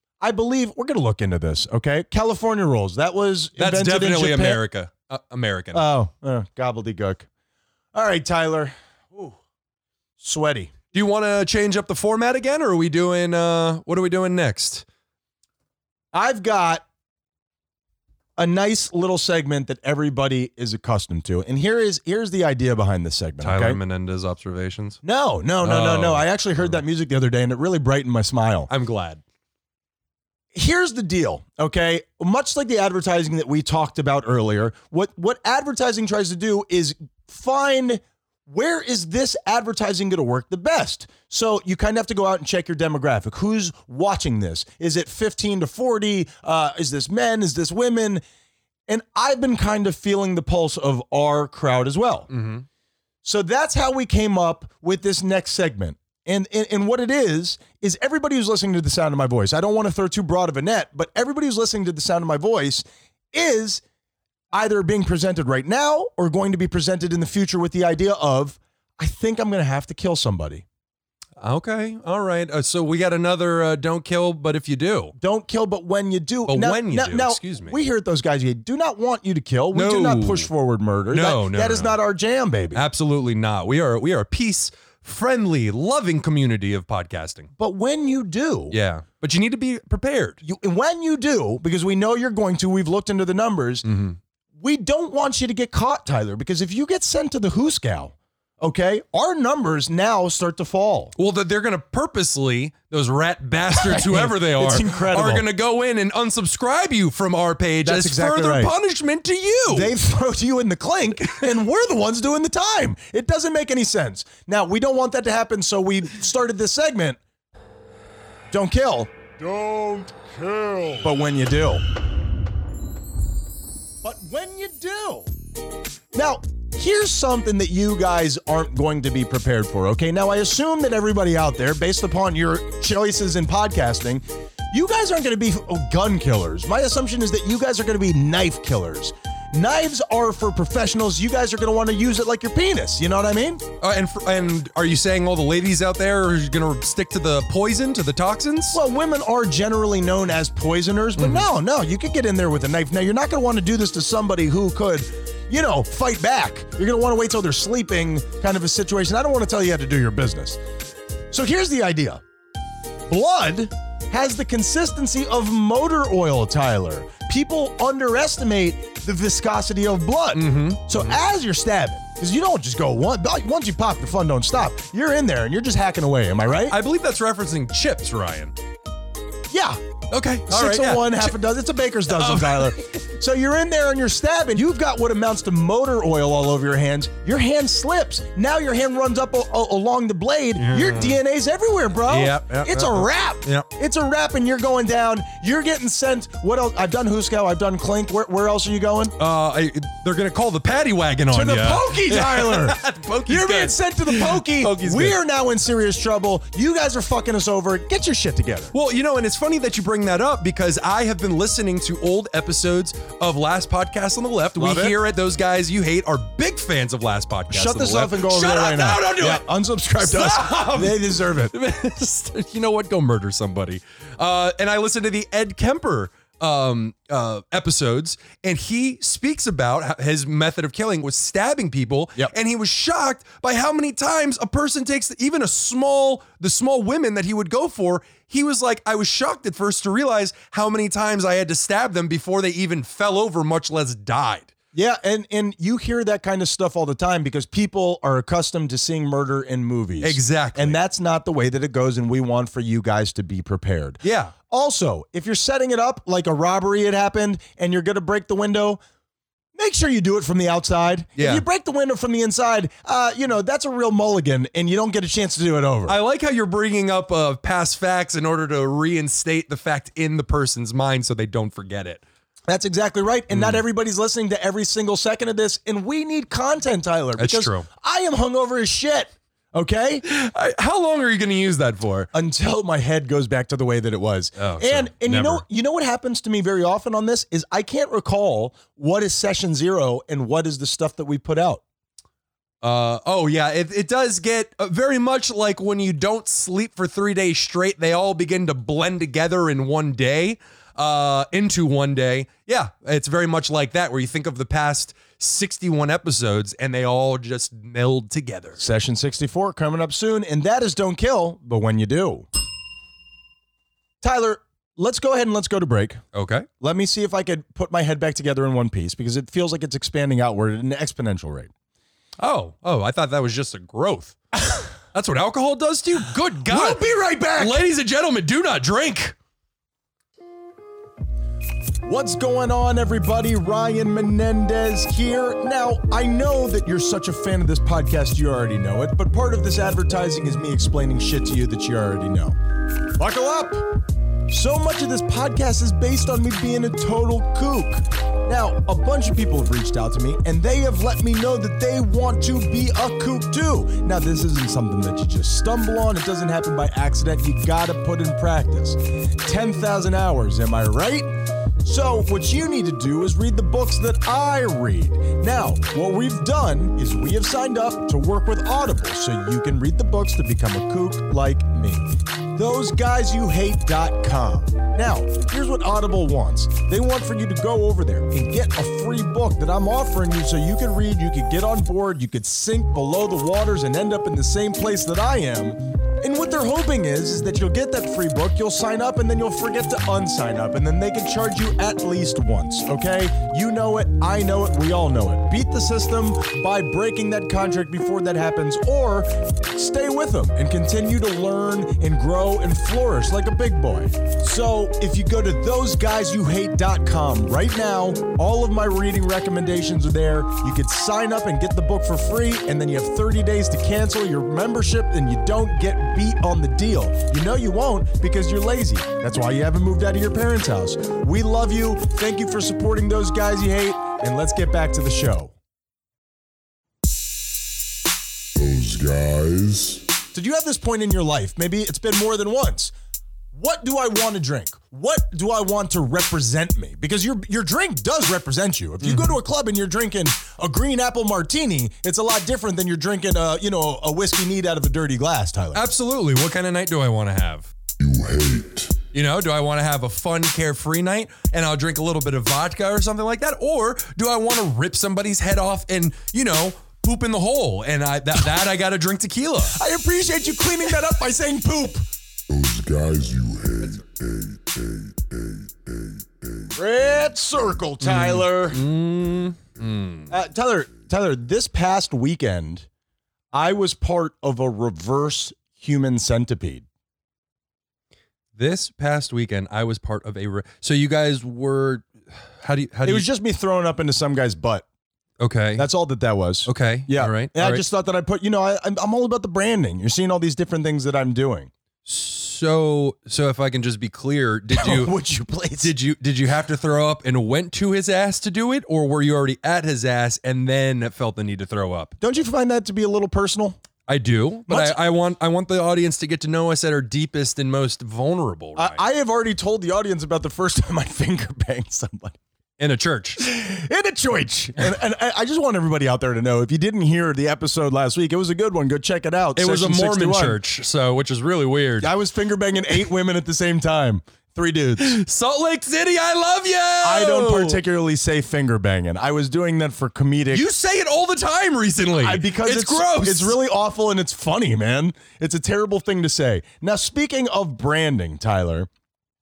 I believe we're gonna look into this. Okay, California rolls. That was That's invented in definitely Japan. America. Uh, American. Oh, uh, gobbledygook. All right, Tyler. Ooh. Sweaty. do you want to change up the format again, or are we doing? Uh, what are we doing next? I've got a nice little segment that everybody is accustomed to, and here is here's the idea behind this segment. Tyler okay? Menendez observations. No, no, no, no, no. Oh. I actually heard that music the other day and it really brightened my smile. I'm glad. Here's the deal, okay? Much like the advertising that we talked about earlier, what what advertising tries to do is find where is this advertising going to work the best? So you kind of have to go out and check your demographic. Who's watching this? Is it 15 to 40? Uh, is this men? Is this women? And I've been kind of feeling the pulse of our crowd as well. Mm-hmm. So that's how we came up with this next segment. And, and, and what it is, is everybody who's listening to the sound of my voice, I don't want to throw too broad of a net, but everybody who's listening to the sound of my voice is either being presented right now or going to be presented in the future with the idea of, I think I'm going to have to kill somebody. Okay. All right. Uh, so we got another uh, don't kill, but if you do, Don't kill, but when you do. But when you do, excuse me. We here at those guys, you do not want you to kill. We do No. not push forward murder. No, That- no, that no, is no. not our jam, baby. absolutely not. We are we are a peace friendly, loving community of podcasting. But when you do, Yeah. But you need to be prepared. you when you do because we know you're going to we've looked into the numbers Mm-hmm. we don't want you to get caught tyler because if you get sent to the hooscow okay our numbers now start to fall Well, that they're going to purposely those rat bastards, whoever they are, It's incredible. are going to go in and unsubscribe you from our page That's as exactly further right. punishment to you. they throw you in the clink and we're the ones doing the time it doesn't make any sense now we don't want that to happen so we started this segment don't kill Don't kill. but when you do but when you do Now, here's something that you guys aren't going to be prepared for, okay? Now, I assume that everybody out there, based upon your choices in podcasting, you guys aren't going to be oh, gun killers. My assumption is that you guys are going to be knife killers. Knives are for professionals. You guys are going to want to use it like your penis. You know what I mean? Uh, and fr- and are you saying all the ladies out there are going to stick to the poison, to the toxins? Well, women are generally known as poisoners, but no, no, you could get in there with a knife. Now, you're not going to want to do this to somebody who could, you know, fight back. You're going to want to wait till they're sleeping, kind of a situation. I don't want to tell you how to do your business. So here's the idea blood has the consistency of motor oil, Tyler. People underestimate the viscosity of blood. So as you're stabbing, because you don't just go one, like, once you pop, the fun don't stop. You're in there and you're just hacking away. Am I right? I believe that's referencing chips, Ryan. yeah. Okay. all right, Six of yeah. Oh. one, half Chi- a dozen. It's a baker's dozen, Tyler. So you're in there and you're stabbing. You've got what amounts to motor oil all over your hands. Your hand slips. Now your hand runs up a- a- along the blade. Your DNA's everywhere, bro. Yep, yep, it's a yep, wrap. yep. It's a wrap, and you're going down. You're getting sent. What else? I've done Huskow. I've done Clink. Where, where else are you going? Uh, I, they're gonna call the paddy wagon on to the you. pokey, Tyler. Oh, Pokey's You're being good. sent to the pokey. Pokey's we good. are now in serious trouble. You guys are fucking us over. Get your shit together. Well, you know, and it's funny that you bring that up because I have been listening to old episodes of Last Podcast on the Left. Love we it. here at Those Guys You Hate are big fans of Last Podcast. Shut on this the Left. off and go over Shut there up, right now. No, don't do Yeah, it. Unsubscribe to Stop. us. They deserve it. you know what? Go murder somebody. Uh, and I listened to the Ed Kemper um, uh, episodes, and he speaks about how his method of killing was stabbing people. Yep. And he was shocked by how many times a person takes even a small, the small women that he would go for. He was like, I was shocked at first to realize how many times I had to stab them before they even fell over, much less died. Yeah, and and you hear that kind of stuff all the time because people are accustomed to seeing murder in movies. Exactly. And that's not the way that it goes and we want for you guys to be prepared. Yeah. Also, if you're setting it up like a robbery had happened and you're going to break the window, make sure you do it from the outside. Yeah. If you break the window from the inside, uh, you know, that's a real mulligan and you don't get a chance to do it over. I like how you're bringing up uh, past facts in order to reinstate the fact in the person's mind so they don't forget it. That's exactly right. And Mm. not everybody's listening to every single second of this. And we need content, Tyler. That's because true. I am hungover as shit. Okay? I, how long are you going to use that for? Until my head goes back to the way that it was. Oh, so and and you know never. you know what happens to me very often on this is I can't recall what is session zero and what is the stuff that we put out. Uh, oh yeah, it, it does get uh, very much like when you don't sleep for three days straight, they all begin to blend together in one day, uh, into one day. Yeah, it's very much like that where you think of the past 61 episodes and they all just meld together. Session 64 coming up soon, and that is Don't Kill, but when you do. Tyler, let's go ahead and let's go to break. Okay. Let me see if I could put my head back together in one piece because it feels like it's expanding outward at an exponential rate. Oh, oh, I thought that was just a growth. That's what alcohol does to you. Good God, We'll be right back. ladies and gentlemen, do not drink. What's going on, everybody? Ryan Menendez here. Now, I know that you're such a fan of this podcast, you already know it, but part of this advertising is me explaining shit to you that you already know. Buckle up! So much of this podcast is based on me being a total kook. Now, a bunch of people have reached out to me and they have let me know that they want to be a kook too. Now, this isn't something that you just stumble on, it doesn't happen by accident. You gotta put in practice. 10,000 hours, am I right? So, what you need to do is read the books that I read. Now, what we've done is we have signed up to work with Audible so you can read the books to become a kook like me. ThoseGuysYouHate.com. Now, here's what Audible wants they want for you to go over there and get a free book that I'm offering you so you can read, you could get on board, you could sink below the waters and end up in the same place that I am. And what they're hoping is, is that you'll get that free book, you'll sign up, and then you'll forget to unsign up, and then they can charge you at least once, okay? You know it, I know it, we all know it. Beat the system by breaking that contract before that happens, or stay with them and continue to learn and grow and flourish like a big boy. So if you go to thoseguysyouhate.com right now, all of my reading recommendations are there. You could sign up and get the book for free, and then you have 30 days to cancel your membership, and you don't get beat on the deal. You know you won't because you're lazy. That's why you haven't moved out of your parents' house. We love you. Thank you for supporting those guys you hate, and let's get back to the show. Those guys. Did you have this point in your life? Maybe it's been more than once. What do I want to drink? What do I want to represent me? Because your your drink does represent you. If you go to a club and you're drinking a green apple martini, it's a lot different than you're drinking a you know a whiskey neat out of a dirty glass, Tyler. Absolutely. What kind of night do I want to have? You hate. You know, do I want to have a fun, carefree night and I'll drink a little bit of vodka or something like that? Or do I want to rip somebody's head off and, you know, poop in the hole? And I that, that I got to drink tequila. I appreciate you cleaning that up by saying poop. Those guys you hate. Hate, hate, hate, hate, hate. Red circle, Tyler. Mm. Mm, Uh, Tyler, Tyler, this past weekend, I was part of a reverse human centipede. This past weekend, I was part of a. Re- so you guys were. How do you. How do It you. was just me throwing up into some guy's butt. okay. That's all that that was. okay. Yeah. All right. And all I right. just thought that I put, you know, I, I'm, I'm all about the branding. You're seeing all these different things that I'm doing. So, so if I can just be clear, did you. Would you please? Did you did you have to throw up and went to his ass to do it, or were you already at his ass and then felt the need to throw up? Don't you find that to be a little personal? I do, Much- but I, I want I want the audience to get to know us at our deepest and most vulnerable. Right? I, I have already told the audience about the first time I finger banged somebody. in a church. in a church. And, and I I just want everybody out there to know if you didn't hear the episode last week, it was a good one. Go check it out. It was a Session Mormon 61. church, so which is really weird. I was finger banging eight women at the same time. Three dudes. Salt Lake City, I love you. I don't particularly say finger banging. I was doing that for comedic. You say it all the time recently. I- because it's, gross. It's really awful and it's funny, man. It's a terrible thing to say. Now, speaking of branding, Tyler,